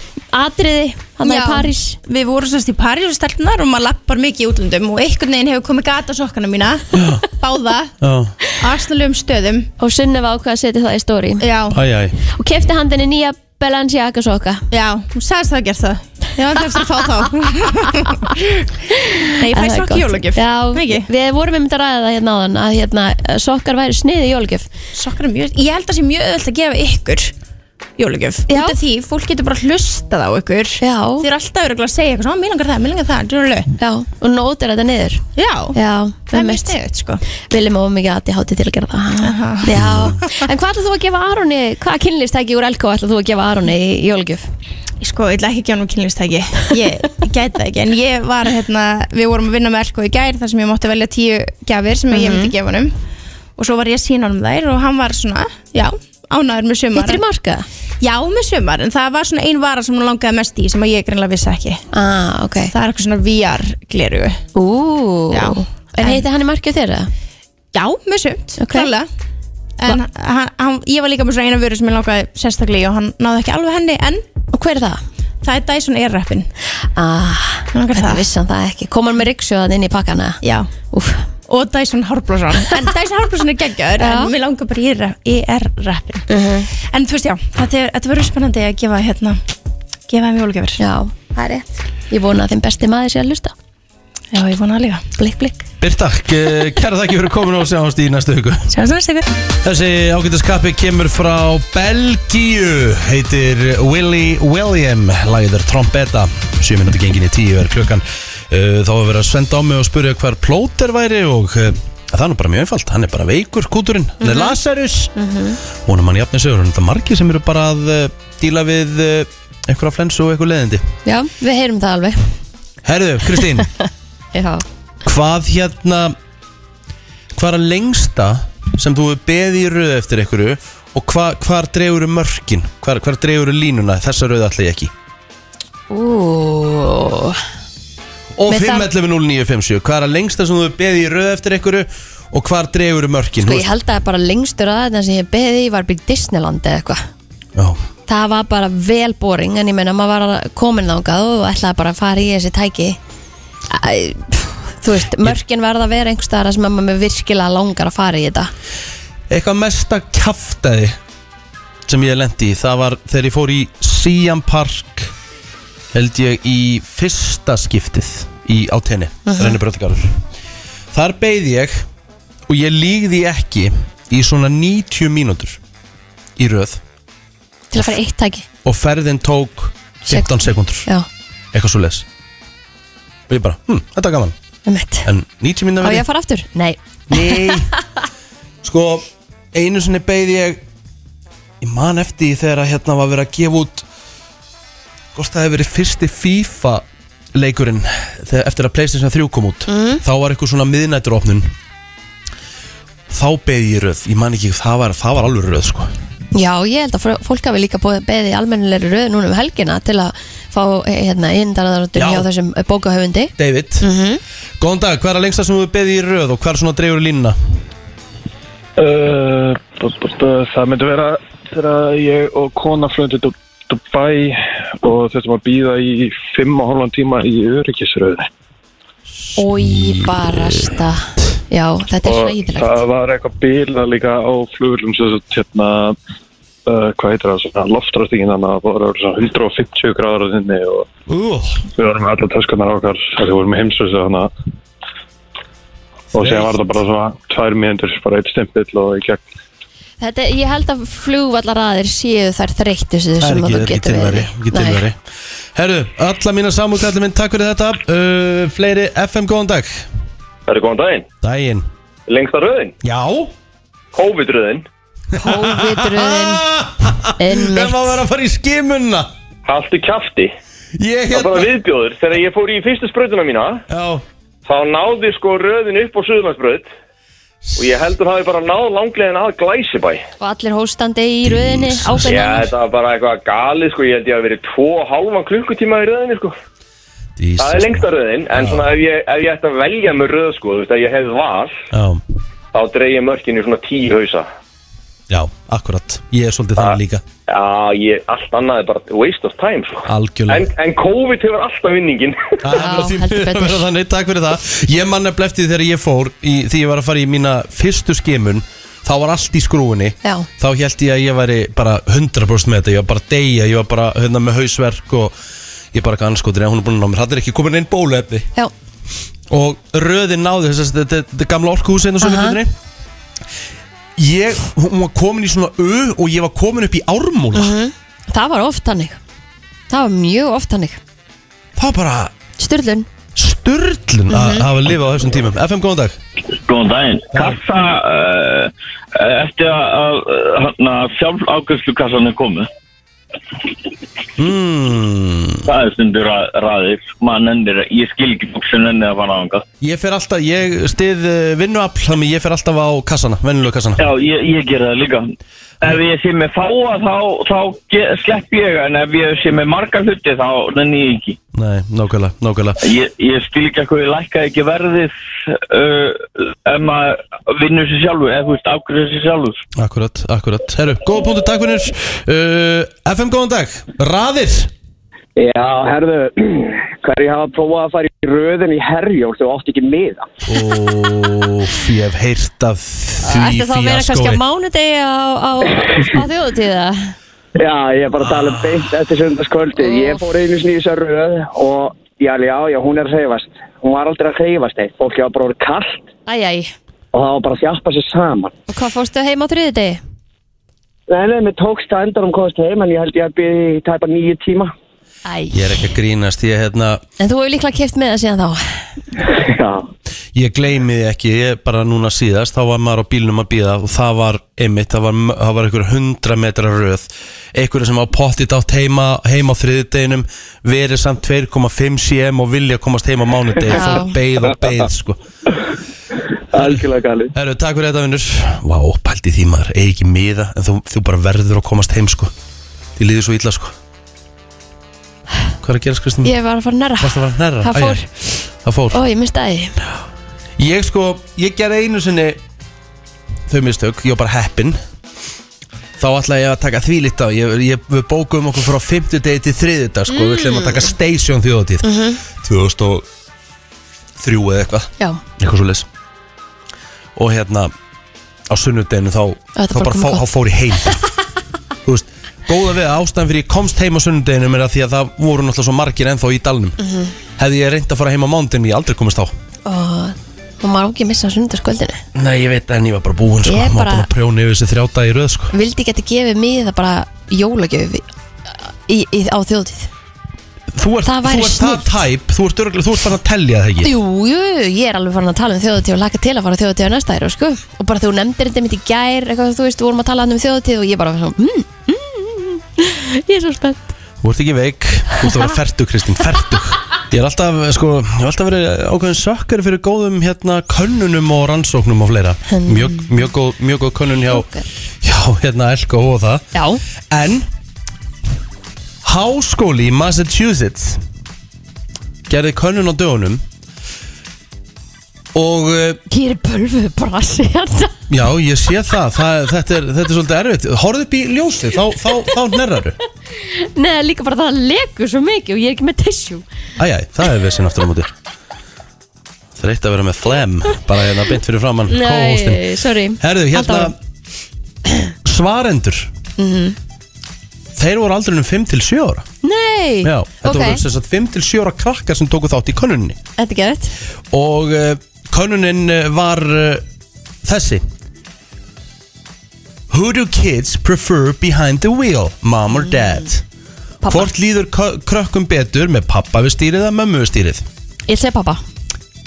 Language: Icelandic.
atriði hann í Já, París Við vorum semst í París og stelpunar og maður lappar mikið í útlöndum og einhvern veginn hefur komið gata á sokkana mína báða, Já, á aðsnalegum stöðum og Sunneva ákvað að setja það í stóri Já, æj, æj og kefti hann þenni nýja Balenciaga sokka já, hún sagðist það að gera það Já, það er að fá þá Nei, ég fæ Það er sokk gott. í jólagjöf Já, við vorum einmitt að ræða það hérna áðan að hérna, eh, sokkar væri sniði jólgjöf Sokkar er mjög, ég held að sé mjög öll að gefa ykkur jólagjöf Út af því, fólk getur bara hlustað á ykkur Já Þið eru alltaf örugglega að segja eitthvað svona, mér langar það, mér langar það, djúrlega Já, og nótir þetta niður Já, Já, það er mjög einmitt. sniðut sko Viljum of mikið að þið hátti til að gera það Já, en hvað ætlað þú að gefa Aroni hvaða kynlýstæki úr Elko ætlað þú að gefa Aroni í jólgjöf? Sko, ég ætla ekki að gefa nú kynlistæki Ég ég gæti það ekki En ég var hérna, við vorum að vinna með Elko í gær Þar sem ég mátti velja tíu gjafir sem ég Mhm. myndi gefa honum Og svo var ég að sína honum þær Og hann var svona, já, ánæður með sumar Hittir í marka? Já, með sumar, en það var svona ein vara sem hann langaði mest í Sem að ég greinlega vissi ekki ah, okay. Það er eitthvað svona VR-gleru Ú, já. En heiti hann í markið þeirra? Já, með sumt, okay. klálega En hann, hann, ég var líka með svona eina vöru sem ég langaði sérstaklega í og hann náði ekki alveg henni en Og hver er það? Það er Dyson Airwrapin Ah, Hvernig vissi hann það ekki? Kom hann með ryggsjóðan inn í pakkana? Já Úf. Og Dyson Harbrósson En Dyson Harbrósson er geggjaður En mér langar bara í ra- í ER-rappin Uh-huh. En þú veist já, þetta, er- þetta verður spennandi að gefa hérna Gefa þeim jólugjöfur Já, það er rétt Ég vona að þeim besti maður sé að lusta Já, ég vona það líka Blik, blik Birta, eh, kæra þakki fyrir komin og sjáumst í næstu hugu Sjáumst næstu hugu Þessi ágættaskappi kemur frá Belgíu Heitir Willy William Læður trombeta 7 minúti gengin í 10 er klukkan Eh, Þá er verið að senda á mig og spurja hvar plóter væri Og eh, það er nú bara mjög einfalt Hann er bara veikur kúturinn Hann er Lazarus Vonum hann jafnir sögur Það er margir sem eru bara að eh, díla við eh, einhverja flensu og einhver leðindi Já, við heyrum það alveg Herðu, Kristín Já Hvað hérna Hvað er að lengsta sem þú hefur beðið í röð eftir einhverju og hva, hvar dregur um mörkin hvar, hvar dregur um línuna, þessa röð ætla ég ekki Ú og Með það- 511-0957, hvað er að lengsta sem þú hefur beðið í röð eftir einhverju og hvar dregur um mörkin Sko ég held að bara lengstur að þetta sem ég beði í var byggt Disneyland eða eitthvað Það var bara vel boring en ég meina maður var komin þangað og ætlaði bara að fara í þessi tæki Æ, pff, Þú veist, mörkin verða að vera einhvers staðar þar sem að maður virkilega langar að fara í þetta eitthvað mesta kjaftaði sem ég lendi í, það var þegar ég fór í Siam Park held ég í fyrsta skiptið í átenni, uh Mhm. -huh. Bröttigarður þar beið ég og ég lígði ekki í svona 90 mínútur í röð Til að fara í eitt tæki og ferðin tók 15 sekundur Já, eitthvað svo les og ég bara, hm, þetta er gaman um mitt en 90 mínútur Á ég að fara aftur? Nei Nei Sko, einu sinni beið ég Ég man eftir því þegar að hérna var verið að gefa út Hvort það hefur verið fyrsti FIFA leikurinn þegar, Eftir að Playstation 3 kom út Þá var eitthvað svona miðnætturopnun Þá beið ég í röð Ég man ekki, það var, það var alveg röð sko Já, ég held að fr- fólk hafi líka beðið í almennilegri röð núna um helgina til að fá eh, hérna, inndarðarotun Já. hjá þessum eh, bókahöfundi David Góðan dag, hvað er að lengsta sem þú beðið í röð Og hvað er svona dreifur línuna? Uh, b- b- b- það myndi vera þegar ég og kona flöndi til Dubai og þurftum að býða í fimm og hálfan tíma í öryggisröði. Í barasta Já, þetta er Og hræðilegt það var eitthvað bíla líka á flugurlum sem sagt hérna, uh, hvað heitir það, svona loftrastingin þannig að það voru svona 150 gráður á þinni og uh. við vorum með alla töskunar okkar þegar við vorum með heimsvösa þannig að og séðan var þetta bara svona tvær mínundur, bara eitt stimpill og í gegn. Þetta, ég held að flugvallaraðir séu þær þreyttustu Það er ekki, sem að þú ekki getur tilveri, ekki Nei. tilveri. Herru, alla mína samúkallin minn, takk fyrir þetta uh, Fleiri FM, góðan dag Það er góðan daginn. Daginn Lengsta röðin? Já. Covid-röðin? Hóvitröðin Ef maður verður Ah, að fara í skimunna Haltu kjafti. Ég hérna... Það var bara viðbjóður. Þegar ég fór í fyrstu sprautuna mína, Já. þá náði sko röðin upp á Suðurlandsbraut og ég heldur hafi bara náð langlegin að Glæsibæ. Og allir hóstandi í röðinni Já, ábyrðan þetta var bara eitthvað galið sko. Ég held ég hafi verið tvo og hálfan klukkutíma í röðinni sko. það er lengsta röðin, en svona ef ég, ef ég ætti að velja með röð sko, þú veist, ef ég hefði val, Já, þá dreig ég mörkin í svona tíu hausa. já, akkurat Ég er svolítið Ah. þannig líka Já, ég, allt annað er bara waste of time sko. Algjörlega En, en COVID hefur alltaf vinningin Það er bara því miður að vera þannig, Takk fyrir það Ég mann eftir eftir því þegar ég fór í, Því ég var að fara í mína fyrstu skimun Þá var allt í skrúinni Já. Þá held ég að ég væri bara 100% með þetta Ég var bara að deyja, ég var bara hérna, með hausverk Og ég bara ganskotir En hún er búin að ná mér, það er ekki komin einn bólefni Já. Og röðin náði þess að þetta- þetta er gamla hérna orkuhúsin og svo Aha. hlutinni Ég, hún var komin í svona ö Og ég var komin upp í ármúla Það var oft hannig Það var mjög oft hannig Það var bara Sturlun Sturlun að hafa lifað á þessum tímum FM, góðan dag Góðan daginn. Kassa, uh, eftir að uh, sjálf ágæslu kassan er komið, mm. það er stundur ra raðir, maður nennir, ég skil ekki fólk sem nennir að fara ángað. Ég fer alltaf, ég stið vinnuafl Þannig ég fer alltaf á kassana, vennilegu kassana Já, ég, ég gera það líka. Ef ég sé með fáa þá, þá ge- slepp ég, en ef ég sé með marga hluti þá nenni ég ekki. Nei, nákvæmlega, nákvæmlega Ég, ég skil ekki að hvað ég lækka ekki verðið uh, ef maður vinnur sér sjálfur, eða þú veist, ágæslu sér sjálfur. Akkurat, akkurat Herru, góða punktu, takk fyrir uh, FM, góðan dag Raðir Já, herðu, hverju hafa prófað að fara í röðin í herjól þú átt ekki miða? Óf, ég hef heyrt af því Ætti þá að vera kannski fíaskói á mánudegi á, á, á þjóðutíða Já, ég er bara að tala um beint eftir sundarskvöldi. Ég fór einu sinni í þessa röð og já, já, já, hún er að hreyfast. Hún var aldrei að hreyfast eitt. Fólki var bara orðið kallt Æjæj, og það var bara að þjappa sér saman. og hvað fórstu heim á þriðudegi? Nei, nei, mér tókst að endanum komast heim en ég held ég að byrja í tæpa nýju tíma. Æj Ég er ekki að grínast, ég hérna En þú hefur líklega keft með það síðan þá Já. Ég gleymi því ekki, ég bara núna síðast þá var maður á bílnum að bíða og það var einmitt, það var, það var einhver 100 metra röð, einhverju sem á pottit átt heima, heima á þriðudeginum verið samt 2,5 cm og vilja komast heima á mánudegi, Já. fór beið og beið sko. Algjörlega gali Herru, takk fyrir þetta vinnur Vá, pældi því maður, eigi ekki miða en þú, þú bara verður að komast heim sko Því líður svo illa sko Hvað er að gera Kristín? Ég var að fara nærra Varstu að fara nærra? Það Æ, fór, Það fór ó ég misti æði Ég sko, ég gerði einu sinni þau mistök, ég var bara heppin þá ætla ég að taka því lit á ég, ég, við bókum okkur frá 50 degi til 30 dag sko, við Mm. ætlum að taka station þjóðatíð Mhm. 2003 eða eitthvað Já. eitthvað svo leis og hérna á sunnudeginu þá, þá bara Þetta bara komið fó, gott. þá fór ég heim þú veist, góða við að ástæðan fyrir ég komst heim á sunnudeginu er að því að það voru náttúrulega svo margir ennþá í dalnum Mhm. hefði ég reynd að fara heim á mándinu ég aldrei komist á Og maður á ekki að missa sundarskvöldinu Nei, ég veit það en ég var bara búinn sko Ég Maður bara- bara... búinn að prjóna yfir þessi þrjá dag í röð sko Vildi geti gefið mig það bara jólagjöf í, í, í, á þjóðtíð Þú ert Það það, væri þú ert það tæp, þú ert, örgulega, þú ert fann að telja það ekki Jú, jú, ég er alveg farin að tala um þjóðatíð og laka til að fara á þjóðatíð á næsta æru, sko og bara þú nefndir þetta mitt í gær eitthvað, þú veist, við vorum að tala þarna um þjóðatíð og ég bara var svona, mm, mm, mm, ég er svo spennt Þú ert ekki veik, þú ert að vera fertug Kristín, fertug Ég er alltaf, sko, ég hef alltaf verið ákveðin sökkar fyrir góðum hérna könnunum og rannsóknum og fleira Mjög, mjög, góð, mjög góð könnun hjá, hjá hérna Elko og það Já En Háskóli í Massachusetts gerði könnun á dögunum og eh, Ég er bölvuð brasi hérna Já, ég sé það, það þetta, er, þetta er svolítið erfitt Horfðu upp í ljósið, þá, þá, þá nærraru Nei, líka bara það lekur svo mikið og ég er ekki með tissjú Æjæ, það er vissin aftur á móti Þreytt að vera með flem Bara hérna beint fyrir framann co-hostinn. Nei, sorry Herðu, hérna Alltaf. Svarendur Mhm. Þeir voru aldrinum 5 til 7 ára Nei, Já, þetta ok, voru sem sagt 5 til 7 ára krakkar sem tóku þátt í könnunni þetta er gett Og uh, könnunin eh, var uh, þessi Who do kids prefer behind the wheel, mom or dad? Mm, Hvort líður kö- krökkum betur með pappa við stýrið eða mömmu við stýrið? Ég segi pappa